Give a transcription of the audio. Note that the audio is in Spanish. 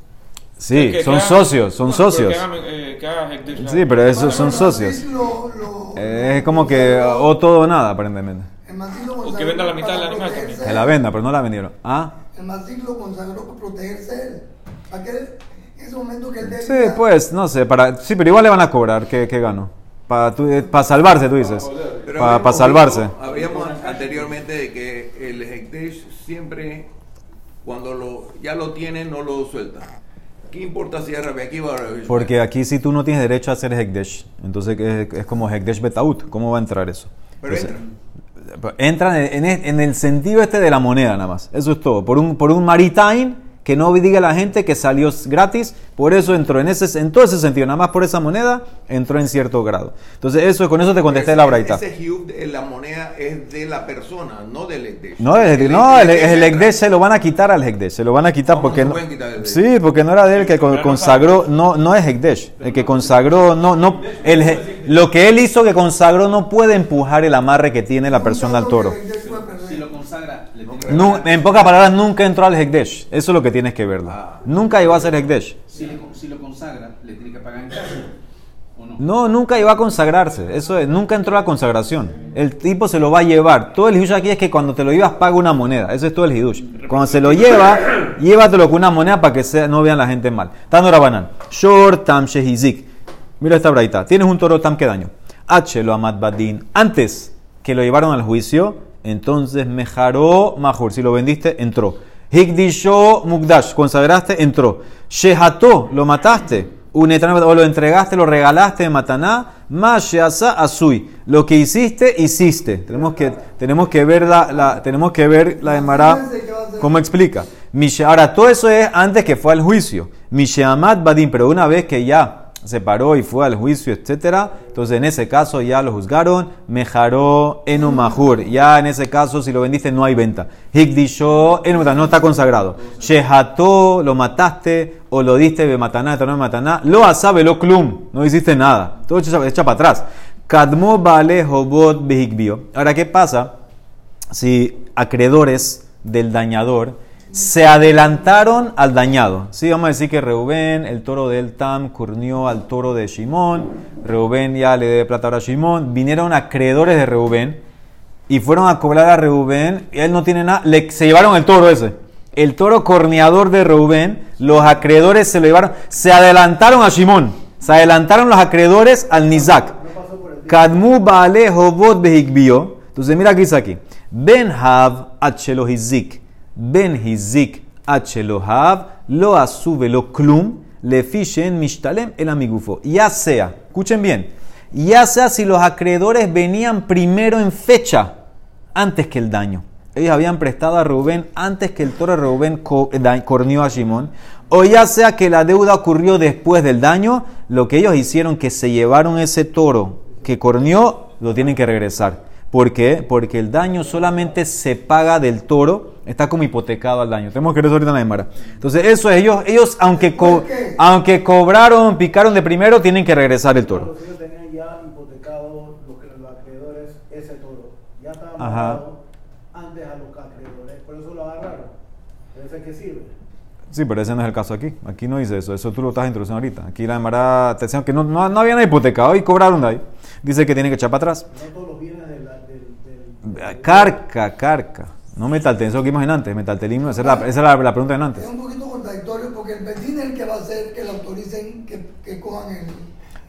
Sí, Que- son socios, son no, socios. Eh, Sí, pero esos son socios. Lo- lo- Eh, Es como que o todo o nada, aparentemente. O que consagró venda la mitad para del animal también. Que la venda, pero no la vendieron. Ah, El Mazik lo consagró para protegerse él. Para que él, en ese momento que él sí, pues, no sé, para, sí, pero igual le van a cobrar, ¿qué, qué ganó? Para salvarse, tú dices. Para habíamos salvarse. Habríamos anteriormente de que el Hekdesh siempre, cuando lo, ya lo tiene, no lo suelta. ¿Qué importa si es Rabbi Akiva o Rabbi? Porque aquí si tú no tienes derecho a hacer Hekdesh, entonces es, es como Hekdesh Betaut, ¿cómo va a entrar eso? Pero Entonces, entra. Entran en, en- en el sentido este de la moneda nada más, eso es todo. Por un, por un maritime que no diga la gente que salió gratis, por eso entró en, ese, en todo ese sentido, nada más por esa moneda, entró en cierto grado. Entonces eso con eso te contesté Ese- la braita. Ese de la moneda es de la persona, no del Hekdesh. No, el, no, el, el entra. Hekdesh se lo van a quitar al Hekdesh, se lo van a quitar ¿Cómo porque no, pueden quitar el sí, porque no era de él que con- consagró, no, no es Hekdesh, el que consagró, no, no, el, lo que él hizo que consagró no puede empujar el amarre que tiene la persona al toro. En pocas palabras, nunca entró al Hekdesh, eso es lo que tienes que verlo. Ah. Nunca iba a ser Hekdesh. Si, le- si lo consagra, le tiene que pagar en cash. ¿O no? No, nunca iba a consagrarse. Eso es, nunca entró la consagración. El tipo se lo va a llevar. Todo el hidush aquí es que cuando te lo llevas paga una moneda. Eso es todo el hidush. Cuando se lo lleva, llévatelo con una moneda para que sea- no vean la gente mal. Tano Rabanán. Short tam shehizik. Mira esta braita. Tienes un toro tam que daño. H lo amad badin. Antes que lo llevaron al juicio, entonces mejaró mahur. Si lo vendiste, entró. Higdisho mugdash. Consagraste, entró. Sheható, lo mataste. O lo entregaste, lo regalaste de mataná, más sheasa asui. Lo que hiciste, hiciste. Tenemos que, tenemos que ver la, la- tenemos que ver la de Mará, cómo explica. Ahora, todo eso es antes que fue al juicio. Misheamad Badim, pero una vez que ya se paró y fue al juicio, etcétera, entonces en ese caso ya lo juzgaron, mejaró enu mahur. Ya en ese caso, si lo vendiste, no hay venta. Higdisho enu no está consagrado. Sheható, lo mataste, o lo diste de mataná, de mataná, lo asabe lo klum, no hiciste nada. Todo echa, para atrás. Kadmo vale hobot. Ahora, ¿qué pasa si acreedores del dañador se adelantaron al dañado. Sí, vamos a decir que Reubén, el toro del Tam, curnió al toro de Shimón. Reubén ya le debe plata ahora a Shimón. Vinieron acreedores de Reubén y fueron a cobrar a Reubén. Él no tiene nada. se llevaron el toro ese. El toro corneador de Reubén, los acreedores se lo llevaron. Se adelantaron a Shimón. Se adelantaron los acreedores al Nizak. Kadmu Baale Hobot Behigbio. Entonces, mira aquí. Ben Hav Achelo Hizik. Ben Hizik Achelo Hav. Lo asube lo klum. Le fishen mishtalem el amigufo. Ya sea, escuchen bien. Ya sea si los acreedores venían primero en fecha, antes que el daño. Ellos habían prestado a Rubén antes que el toro de Rubén da- corneó a Shimón. O ya sea que la deuda ocurrió después del daño, lo que ellos hicieron que se llevaron ese toro que corneó, lo tienen que regresar. ¿Por qué? Porque el daño solamente se paga del toro, está como hipotecado al daño. Tenemos que ver eso ahorita en la Aymara. Entonces, eso es, ellos, ellos aunque, co- ¿Por qué? aunque cobraron, picaron de primero, tienen que regresar el toro. Los ellos tenían ya hipotecado los, acreedores ese toro. Ya estaba antes a los acreedores. Por eso lo agarraron. Ese que sirve. Sí, pero ese no es el caso aquí. Aquí no dice eso. Eso tú lo estás introduciendo ahorita. Aquí la Emara te decían que no, no, no habían hipotecado y cobraron de ahí. Dice que tiene que echar para atrás. No todos los bienes Carca, carca. No metalten, eso que vimos en antes. Metaltelismo, esa es la, esa es la, la pregunta en antes. Es un poquito contradictorio porque el Bedín es el que va a hacer que le autoricen que, que cojan el.